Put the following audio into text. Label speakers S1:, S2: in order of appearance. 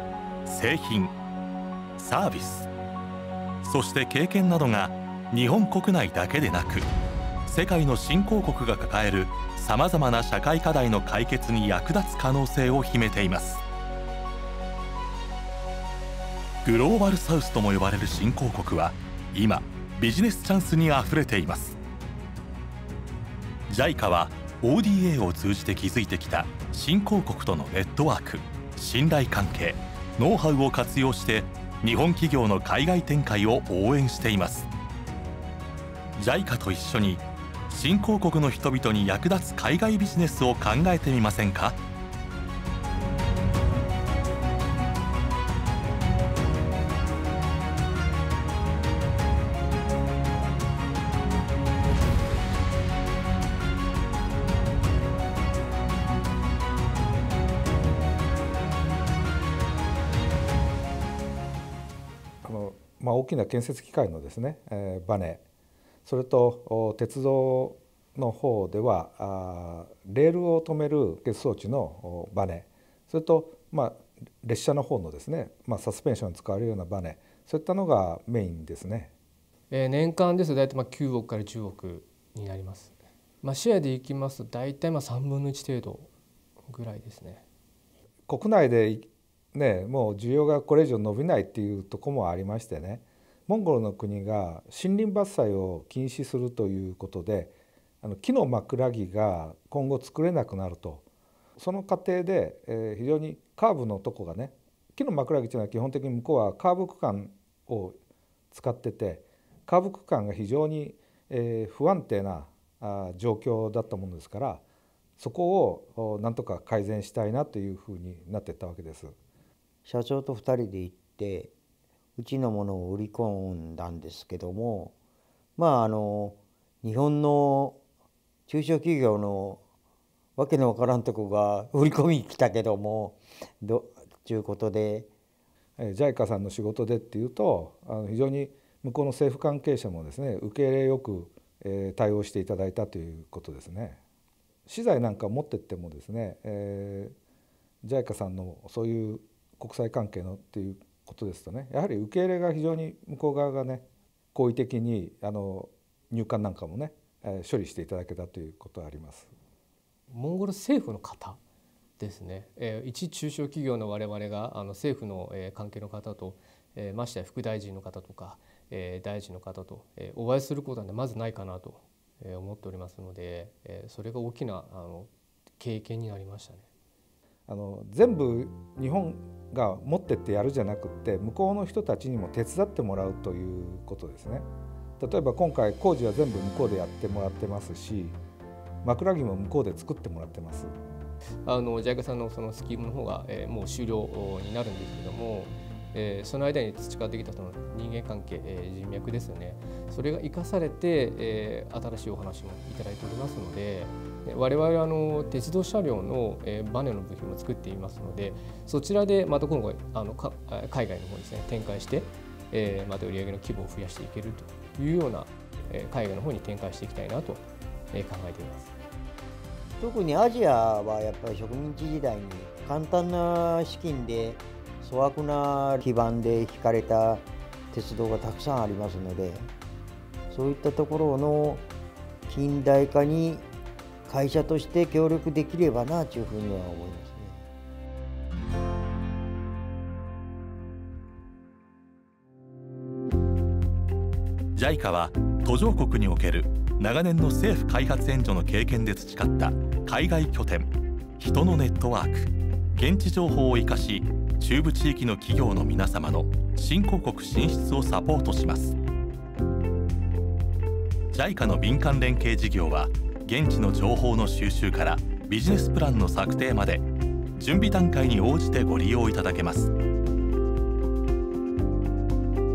S1: 製品サービスそして経験などが日本国内だけでなく世界の新興国が抱えるさまざまな社会課題の解決に役立つ可能性を秘めています。グローバルサウスとも呼ばれる新興国は今ビジネスチャンスにあふれています。JICA は ODA を通じて築いてきた新興国とのネットワーク信頼関係ノウハウを活用して日本企業の海外展開を応援しています。JICA と一緒に新興国の人々に役立つ海外ビジネスを考えてみませんか？
S2: まあ、大きな建設機械のですね、えーバネそれとお鉄道の方ではあーレールを止める結装置のおバネそれと、まあ、列車の方のですね、まあ、サスペンションに使われるようなバネそういったのがメインですね。
S3: えー年間ですと大体まあ9億から10億になります。まあ、シェアでいきますと大体まあ3分の1程度ぐらいですね。
S2: 国内でねもう需要がこれ以上伸びないっていうとこもありましてねモンゴルの国が森林伐採を禁止するということであの木の枕木が今後作れなくなるとその過程で、えー非常にカーブのとこがね木の枕木というのは基本的に向こうはカーブ区間を使っててカーブ区間が非常に、えー不安定なあ状況だったものですからそこをなんとか改善したいなというふうになっていったわけです。
S4: 社長と2人で行ってうちのものを売り込んだんですけどもまああの日本の中小企業のわけのわからんとこが売り込みに来たけどもどちゅうことで
S2: えー JICA さんの仕事でっていうとあの非常に向こうの政府関係者もですね受け入れよく、えー対応していただいたということですね。資材なんか持ってってもですね、えー JICA さんのそういう国際関係のっていうことですとねやはり受け入れが非常に向こう側がね好意的にあの入管なんかもね、えー処理していただけたということはあります。
S3: モンゴル政府の方ですね、えー一中小企業の我々があの政府の、えー関係の方と、えーましてや副大臣の方とか、えー大臣の方と、えーお会いすることは、ね、まずないかなと、えー思っておりますので、えーそれが大きなあの経験になりましたね。
S2: あの全部日本が持ってってやるじゃなくって向こうの人たちにも手伝ってもらうということですね。例えば今回工事は全部向こうでやってもらってますし枕木も向こうで作ってもらってます。
S3: あの JICA さんのそのスキームの方が、えーもう終了になるんですけども、えーその間に培ってきたその人間関係、えー人脈ですよねそれが生かされて、えー新しいお話もいただいておりますので我々はあの鉄道車両の、えーバネの部品を作っていますのでそちらでまた今後あのか海外の方にですね展開して、えーまた売上の規模を増やしていけるというような、えー海外の方に展開していきたいなと、えー考えています。
S4: 特にアジアはやっぱり植民地時代に簡単な資金で粗悪な基盤で引かれた鉄道がたくさんありますのでそういったところの近代化に会社として協力できればなというふうには思いますね。
S1: JICA は途上国における長年の政府開発援助の経験で培った海外拠点人のネットワーク現地情報を生かし中部地域の企業の皆様の新興国進出をサポートします JICA の民間連携事業は現地の情報の収集からビジネスプランの策定まで準備段階に応じてご利用いただけます。